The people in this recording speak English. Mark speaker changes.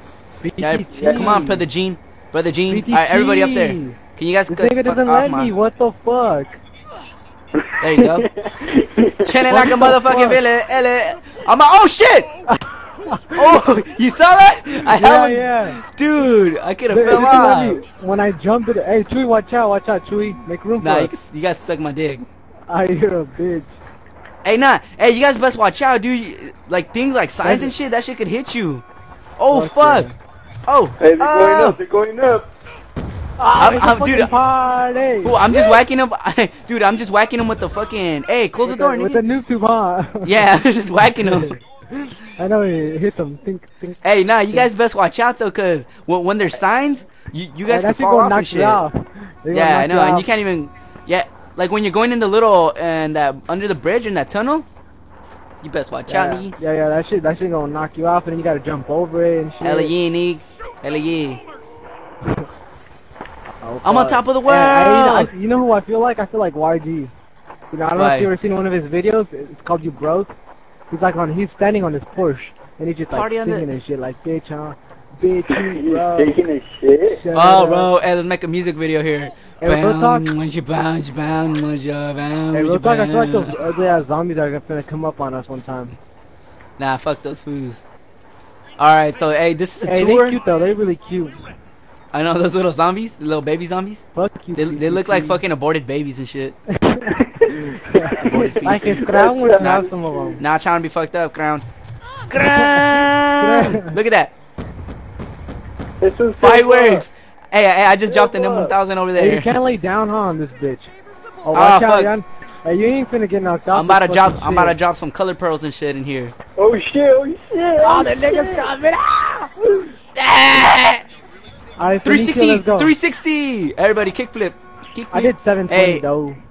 Speaker 1: Yeah,
Speaker 2: BTG.
Speaker 1: come on, put the Gene. Brother Gene.
Speaker 2: BTG.
Speaker 1: All right, everybody up there. Can you guys
Speaker 2: This nigga doesn't let me. What the fuck?
Speaker 1: There you go. Chilling like a motherfucking villain. I'm a, oh shit! oh, you saw that? I
Speaker 2: Yeah,
Speaker 1: have a,
Speaker 2: yeah.
Speaker 1: dude. I could have fell off.
Speaker 2: When I jump it, hey Chewy, watch out, watch out, Chewy, make room
Speaker 1: Nah,
Speaker 2: for
Speaker 1: you,
Speaker 2: us.
Speaker 1: can- you guys suck my dick.
Speaker 2: I hear a bitch.
Speaker 1: Hey, nah. Hey, you guys best watch out, dude. Like things like signs and shit, that shit could hit you. Oh
Speaker 2: Fuck
Speaker 1: fuck. Oh.
Speaker 3: Hey, they're going
Speaker 1: oh.
Speaker 3: up. They're going up.
Speaker 1: Ah, I'm,
Speaker 2: It's a
Speaker 1: I'm,
Speaker 2: fucking
Speaker 1: dude.
Speaker 2: party.
Speaker 1: Fool, I'm just whacking him. dude, I'm just whacking him with the fucking. Hey, close the
Speaker 2: with
Speaker 1: door,
Speaker 2: the, with the
Speaker 1: nigga.
Speaker 2: noob tube, huh?
Speaker 1: Yeah, I'm just whacking him.
Speaker 2: I know it hit them. Think, think.
Speaker 1: Hey, nah, you guys best watch out though, cause when, when there's signs, you, you guys
Speaker 2: Hey,
Speaker 1: can
Speaker 2: that shit
Speaker 1: fall off and shit.
Speaker 2: out.
Speaker 1: Yeah, I know,
Speaker 2: you
Speaker 1: and you can't even. Yeah, like when you're going in the little and that under the bridge in that tunnel, you best watch
Speaker 2: Yeah,
Speaker 1: out, nigga.
Speaker 2: yeah, yeah, that shit, that shit gonna knock you off, and then you gotta jump over it and shit.
Speaker 1: Hella yeah, nigga. Yeah.
Speaker 2: Oh,
Speaker 1: I'm on top of the
Speaker 2: Hey, I-
Speaker 1: world.
Speaker 2: I- you know who I feel like? I feel like YG. You know, I don't know if you ever seen one of his videos. It's called You Broke. He's like on, he's standing on his Porsche, and he's just like
Speaker 1: Party on the-
Speaker 2: singing and shit, like bitch, huh? Bitch, bro.
Speaker 3: taking a shit.
Speaker 2: Shut
Speaker 1: Oh,
Speaker 2: up.
Speaker 1: bro, hey, let's make a music video here.
Speaker 2: Hey, real talk.
Speaker 1: Bounce, bounce, bounce, bounce,
Speaker 2: Hey, real talk, I feel like those ugly ass zombies are gonna come up on us one time.
Speaker 1: Nah, fuck those fools. Alright, so hey, this is a
Speaker 2: Hey, they
Speaker 1: tour.
Speaker 2: cute though. They really cute.
Speaker 1: I know those little zombies, the little baby zombies.
Speaker 2: Fuck you.
Speaker 1: They, they look like fucking aborted babies and shit.
Speaker 2: I can
Speaker 1: feces.
Speaker 2: scrounge with
Speaker 1: Nah.
Speaker 2: some of them.
Speaker 1: Not trying to be fucked up, ground. Ground! Look at that.
Speaker 3: This is
Speaker 1: Fireworks! Hey, hey, I just dropped an
Speaker 3: What?
Speaker 1: M1000 over
Speaker 2: Hey, you can't lay down huh, on this bitch. Oh,
Speaker 1: Ah,
Speaker 2: watch out,
Speaker 1: fuck.
Speaker 2: Jan. Hey, you ain't finna get knocked out.
Speaker 1: I'm about to drop.
Speaker 2: fucking
Speaker 1: I'm about to drop some color pearls and shit in here.
Speaker 3: Oh shit! Oh shit!
Speaker 2: Oh, the niggas coming out.
Speaker 1: Ah!
Speaker 2: Alright,
Speaker 1: 360, 360. Everybody, kickflip. Kickflip.
Speaker 2: I did 720
Speaker 1: Hey.
Speaker 2: though.